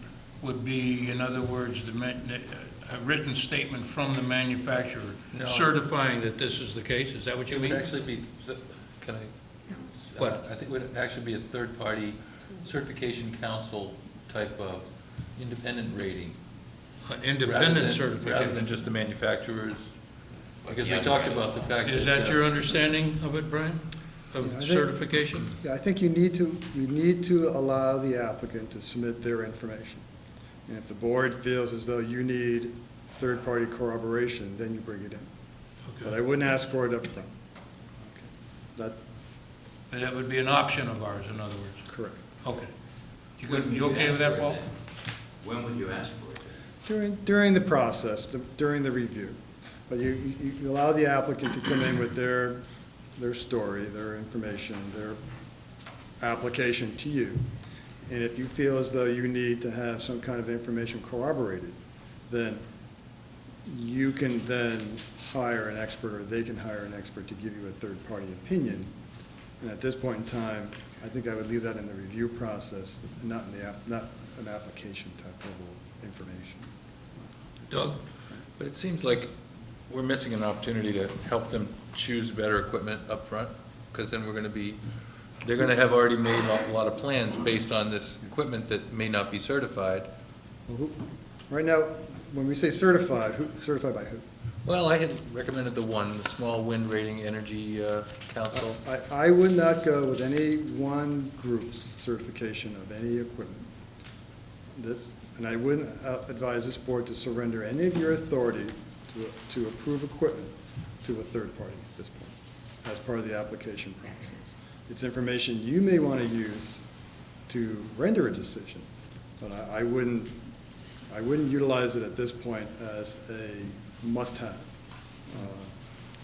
would be, in other words, the, ma- a written statement from the manufacturer No. certifying that this is the case, is that what but you It would mean? actually be, th- can I? What? I think it would actually be a third-party certification council type of independent rating. An rather Independent than- Rather than certification. just the manufacturers, because we Yeah, talked but- about the fact that. Is that uh, your understanding of it, Brian? Of Yeah, I think- certification? Yeah, I think you need to, you need to allow the applicant to submit their information. And if the board feels as though you need third-party corroboration, then you bring it in. But I Okay. wouldn't ask for it up front. That, And that would be an option of ours, in other words. correct. Okay. You When good, would you okay with ask for that, it Paul? then? When would you ask for it? then? During, during the process, during the review. But you, you you allow the applicant to come in with their, their story, their information, their application to you. And if you feel as though you need to have some kind of information corroborated, then you can then hire an expert, or they can hire an expert to give you a third-party opinion. And at this point in time, I think I would leave that in the review process, and not in the, app not an application type level information. Doug? But it seems like we're missing an opportunity to help them choose better equipment up front, because then we're gonna be, they're gonna have already made a lot of plans based on this equipment that may not be certified. Well, who- Right now, when we say certified, who, certified by who? Well, I had recommended the one, the Small Wind Rating Energy uh, Council. I, I would not go with any one group's certification of any equipment. This, and I wouldn't uh, advise this board to surrender any of your authority to, to approve equipment to a third party at this point, as part of the application process. It's information you may want to use to render a decision, but I, I wouldn't, I wouldn't utilize it at this point as a must-have uh, to